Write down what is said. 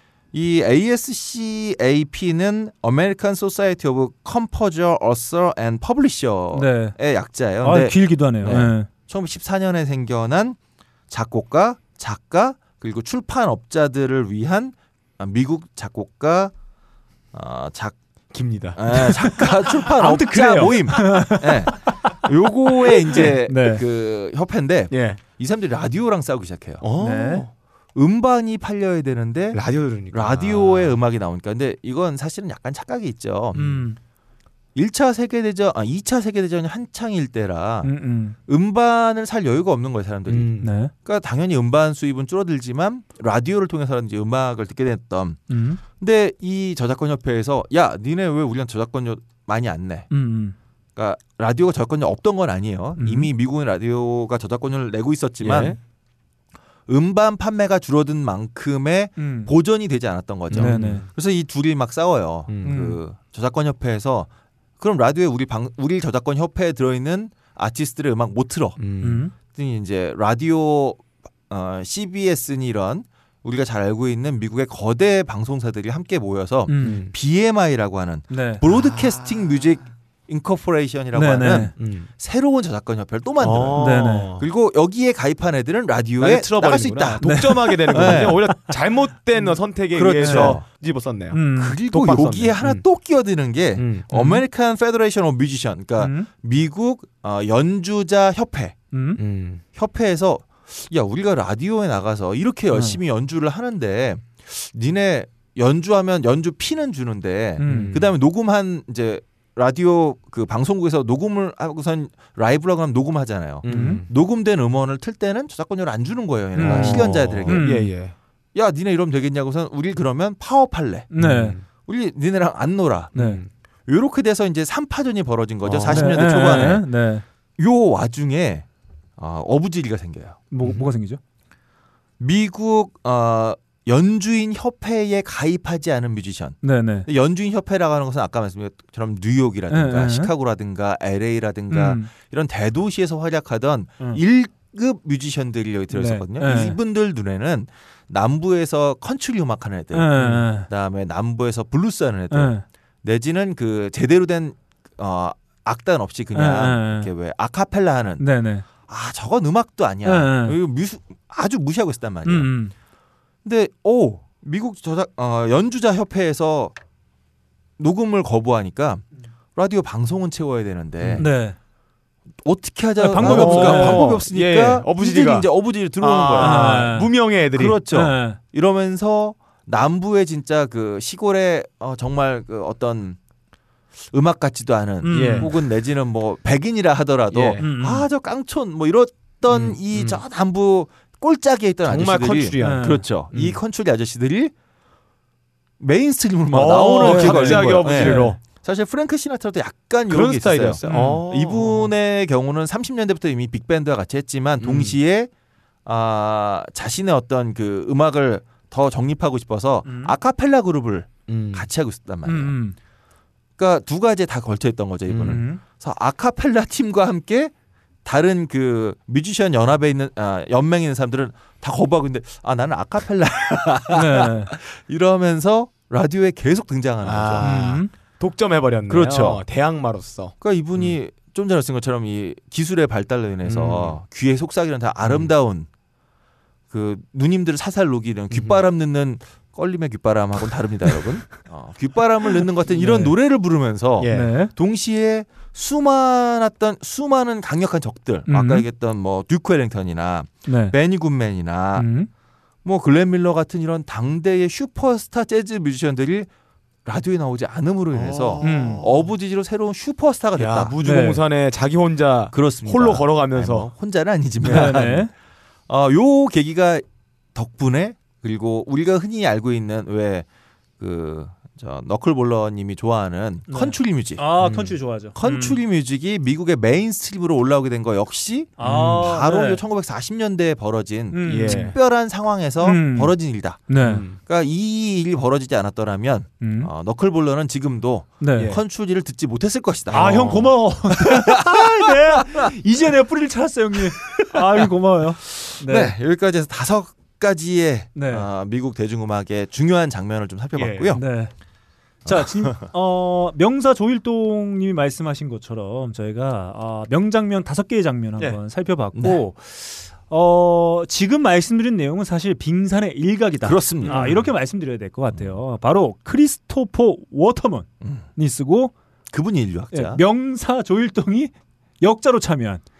이 ASCAP는 American Society of Composer, Author and Publisher의 네. 약자예요. 아, 길기도 하네요. 네. 네. 1914년에 생겨난 작곡가, 작가 그리고 출판업자들을 위한 미국 작곡가 어, 작 깁니다. 에, 작가 아무튼 출판 업자 그래요. 모임. 예. 요거에 이제 네. 그 협회인데 예. 이 사람들이 라디오랑 싸우기 시작해요. 어. 네. 음반이 팔려야 되는데 라디오 들으니까. 라디오에 음악이 나오니까 근데 이건 사실은 약간 착각이 있죠. 음. 1차 세계 대전 아 2차 세계 대전이 한창일 때라 음. 음. 음 반을 살 여유가 없는 거예요, 사람들이. 음. 네. 그러니까 당연히 음반 수입은 줄어들지만 라디오를 통해서라든지 음악을 듣게 됐던. 음. 근데 이 저작권 협회에서 야, 니네 왜 우리한테 저작권료 많이 안 내? 음. 그러니까 라디오가 저작권료 없던 건 아니에요. 음. 이미 미국의 라디오가 저작권료를 내고 있었지만 예. 음반 판매가 줄어든 만큼의 음. 보전이 되지 않았던 거죠. 네네. 그래서 이 둘이 막 싸워요. 음. 그 저작권 협회에서 그럼 라디오에 우리 방 우리 저작권 협회에 들어있는 아티스트들의 음악 못 틀어. 음. 음. 그랬더니 이제 라디오 어, CBS니 이런 우리가 잘 알고 있는 미국의 거대 방송사들이 함께 모여서 음. BMI라고 하는 네. 브로드캐스팅 뮤직 인코퍼레이션이라고 네네. 하는 음. 새로운 저작권 협회를 또 만들어요. 어. 네네. 그리고 여기에 가입한 애들은 라디오에 라디오 나갈 수. 있다. 독점하게 되는 거군요. 네. 오히려 잘못된 선택에 그렇죠. 의해서 뒤집어 썼네요. 음. 그리고 여기에 썼네. 하나 음. 또 끼어드는 게 음. 어메리칸 페더레이션 오브 뮤지션 그러니까 음. 미국 어, 연주자 협회 음. 음. 협회에서 야 우리가 라디오에 나가서 이렇게 음. 열심히 연주를 하는데 니네 연주하면 연주 피는 주는데 음. 그다음에 녹음한 이제 라디오 그 방송국에서 녹음을 하고선 라이브라고 하면 녹음하잖아요. 음. 녹음된 음원을 틀 때는 저작권료를 안 주는 거예요. 얘네가 음. 실연자들에게. 음. 예, 예. 야 니네 이러면 되겠냐고선 우리 그러면 파업할래. 네. 음. 우리 니네랑 안 놀아. 네. 요렇게 돼서 이제 3파전이 벌어진 거죠. 어. 40년대 네. 초반에. 네. 요 와중에 어, 어부지리가 생겨요. 뭐 뭐가 생기죠? 미국 어, 연주인 협회에 가입하지 않은 뮤지션. 네네. 연주인 협회라고 하는 것은 아까 말씀드린 것처럼 뉴욕이라든가 네, 네. 시카고라든가 LA라든가 음, 이런 대도시에서 활약하던 음. 1급 뮤지션들이 여기 들어있었거든요. 네, 네. 이분들 눈에는 남부에서 컨츄리 음악 하는 애들, 네. 그다음에 남부에서 블루스 하는 애들, 네. 내지는 그 제대로 된 어, 악단 없이 그냥 네, 네. 이렇게 왜 아카펠라 하는 네네. 아 저건 음악도 아니야. 네, 네. 뮤수, 아주 무시하고 있었단 말이에요. 음, 근데 오 미국 저작 어, 연주자 협회에서 녹음을 거부하니까 라디오 방송은 채워야 되는데 음. 네. 어떻게 하자 아, 방법이 어, 없으니까. 방법이 없으니까 예, 어부지리가. 이들이 이제 어부지리 들어오는 아, 거야. 아. 무명의 애들이. 그렇죠. 네. 이러면서 남부의 진짜 그 시골의 어, 정말 그 어떤 음악 같지도 않은 음. 예. 혹은 내지는 뭐 백인이라 하더라도 예. 음, 음. 아저 깡촌 뭐 이랬던 음, 이 음. 저 남부 꼴짝에 있던 정말 아저씨들이 컨츄리한. 네. 그렇죠. 음. 이 컨츄리 아저씨들이 메인스트림으로 막 어, 나오는 기회가 갑자기. 어부지리로. 네. 사실 프랭크 시나트라도 약간 이런 그런. 스타일이었어요. 음. 어. 이분의 경우는 30년대부터 이미 빅밴드와 같이 했지만 음. 동시에 아 자신의 어떤 그 음악을 더 정립하고 싶어서 음. 아카펠라 그룹을 음. 같이 하고 있었단 말이에요. 음, 그러니까 두 가지에 다 걸쳐 있던 거죠 이분은. 음. 그래서 아카펠라 팀과 함께 다른 그 뮤지션 연합에 있는 아, 연맹에 있는 사람들은 다 거부하고 있는데 아 나는 아카펠라 네. 이러면서 라디오에 계속 등장하는 거죠. 아. 음. 독점해버렸네요. 그렇죠. 대항마로서. 그러니까 이분이 좀 전에 말씀 것처럼 이 기술의 발달로 인해서 귀의 속삭이는 다 아름다운 그 누님들을 사살 녹이는 귓바람 넣는 껄림의 귓바람하고는 다릅니다, 여러분. 어, 귓바람을 넣는 것 같은 이런 네. 노래를 부르면서 예. 네. 동시에 수많았던 수많은 강력한 적들 음. 아까 얘기했던 뭐 듀크 웰링턴이나 네. 베니 굿맨이나 음. 뭐 글렌 밀러 같은 이런 당대의 슈퍼스타 재즈 뮤지션들이 라디오에 나오지 않음으로 인해서 음. 어부지지로 새로운 슈퍼스타가 됐다. 야, 무주공산에 자기 혼자 그렇습니다. 홀로 아니, 뭐 걸어가면서 혼자는 아니지만 네네. 어, 요 계기가 덕분에 그리고 우리가 흔히 알고 있는 왜그 저 너클볼러님이 좋아하는 네. 컨츄리 뮤직, 아 음. 컨츄리 좋아하죠. 컨츄리 뮤직이 미국의 메인스트림으로 올라오게 된 거 역시 음. 아, 바로 네. 요 1940년대에 벌어진 음. 예. 특별한 상황에서 음. 벌어진 일이다. 네. 음. 그러니까 이 일이 벌어지지 않았더라면 음. 어, 너클볼러는 지금도 네. 예. 컨츄리를 듣지 못했을 것이다. 아, 형 고마워. 아, 네. 이제 내가 뿌리를 찾았어, 형님. 아, 고마워요. 네. 여기까지 해서 다섯 가지의 네. 어, 미국 대중음악의 중요한 장면을 좀 살펴봤고요. 네. 자, 지금 어, 명사 조일동님이 말씀하신 것처럼 저희가 어, 명장면 다섯 개의 장면 한번 살펴봤고 네. 어, 지금 말씀드린 내용은 사실 빙산의 일각이다. 그렇습니다. 아, 이렇게 말씀드려야 될 것 같아요. 바로 크리스토퍼 워터먼이 음. 쓰고 그분이 예, 인류학자. 명사 조일동이 역자로 참여한